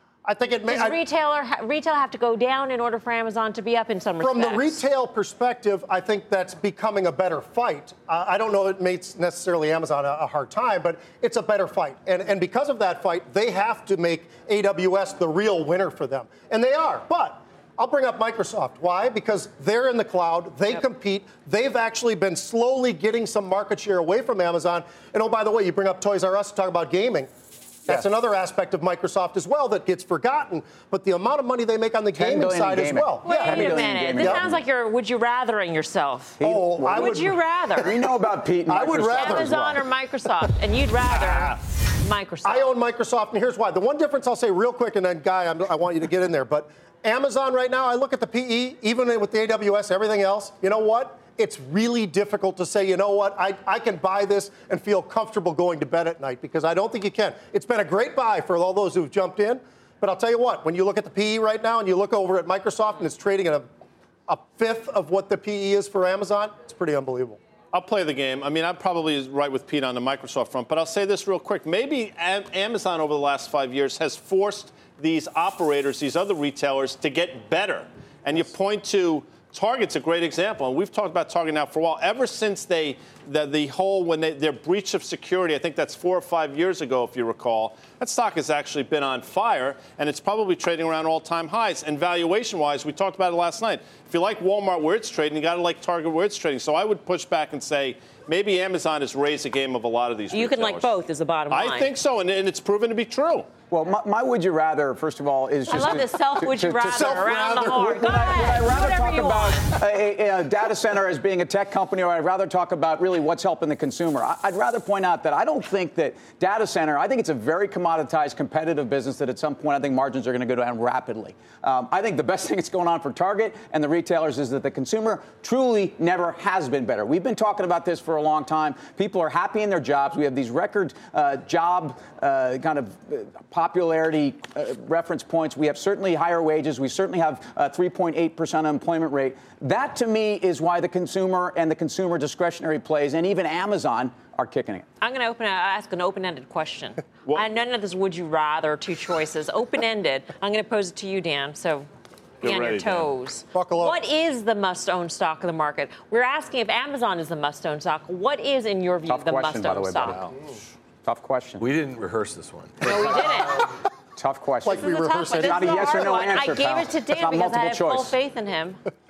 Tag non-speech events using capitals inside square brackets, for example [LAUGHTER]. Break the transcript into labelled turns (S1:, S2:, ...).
S1: I think it may.
S2: Does retailer ha- retail have to go down in order for Amazon to be up in some respects?
S1: From the retail perspective, I think that's becoming a better fight. Uh, I don't know it makes necessarily Amazon a, a hard time, but it's a better fight. And, and because of that fight, they have to make AWS the real winner for them. And they are. But I'll bring up Microsoft. Why? Because they're in the cloud, they compete, they've actually been slowly getting some market share away from Amazon. And oh, by the way, you bring up Toys R Us to talk about gaming. That's
S3: Yeah.
S1: another aspect of Microsoft as well that gets forgotten. But the amount of money they make on the gaming
S3: billion in
S1: side as well.
S2: Wait
S3: Yeah.
S2: a minute. This
S1: Yeah.
S2: sounds like you're would you rathering yourself.
S1: Oh, I
S2: would,
S1: would
S2: you rather?
S3: We know about Pete. And
S1: I would rather-
S3: as well.
S2: Amazon or Microsoft? And you'd rather [LAUGHS] Microsoft.
S1: I own Microsoft, and here's why. The one difference I'll say real quick, and then Guy, I'm, I want you to get in there, but Amazon right now, I look at the PE, even with the AWS, everything else. You know what? It's really difficult to say, you know what, I, I can buy this and feel comfortable going to bed at night because I don't think you can. It's been a great buy for all those who've jumped in, but I'll tell you what, when you look at the PE right now and you look over at Microsoft and it's trading at a, a fifth of what the PE is for Amazon, it's pretty unbelievable.
S4: I'll play the game. I mean, I'm probably right with Pete on the Microsoft front, but I'll say this real quick. Maybe Amazon over the last five years has forced these operators, these other retailers, to get better. And you point to Target's a great example, and we've talked about Target now for a while. Ever since they, the, the whole when they, their breach of security, I think that's four or five years ago, if you recall. That stock has actually been on fire, and it's probably trading around all-time highs. And valuation-wise, we talked about it last night. If you like Walmart where it's trading, you got to like Target where it's trading. So I would push back and say maybe Amazon has raised the game of a lot of these.
S2: you can like both, is the bottom line.
S4: I think so, and, and it's proven to be true.
S3: Well, my, my would you rather, first of all, is
S2: I
S3: just
S2: love
S3: to-
S2: this self
S3: to-
S2: would you
S3: to-
S2: rather
S3: self-
S2: around the horn.
S3: Would
S2: Go
S3: I, would I rather talk about a, a- data center as being a tech company, or I'd rather talk about really what's helping the consumer? I, I'd rather point out that I don't think that data center. I think it's a very commoditized, competitive business that at some point I think margins are going to go down rapidly. Um, I think the best [LAUGHS] thing that's going on for Target and the retailers is that the consumer truly never has been better. We've been talking about this for a long time. People are happy in their jobs. We have these record uh, job uh, kind of uh, popularity uh, reference points. We have certainly higher wages. We certainly have uh, 3.8% unemployment rate. That to me is why the consumer and the consumer discretionary plays and even Amazon are kicking it.
S2: I'm going to open a, ask an open-ended question. [LAUGHS] I, none of this would you rather two choices. Open-ended. I'm going to pose it to you, Dan. So
S4: Get
S2: on
S4: ready,
S2: your toes.
S1: Buckle up.
S2: What is the must-own stock of the market? We're asking if Amazon is the must-own stock. What is, in your view,
S3: Tough
S2: the
S3: question, by the
S2: must-own
S3: way,
S2: stock?
S3: buddy. Tough question.
S5: We didn't rehearse this one.
S2: No, we didn't. [LAUGHS]
S3: Tough question.
S1: Like
S2: This
S1: we
S2: a tough
S1: rehearse
S2: one.
S1: it.
S2: This
S3: Not a yes or
S2: hard
S3: no
S2: one.
S3: answer,
S2: I gave
S3: pal.
S2: it to Dan
S3: not
S2: because I
S3: multiple
S2: have full faith in him.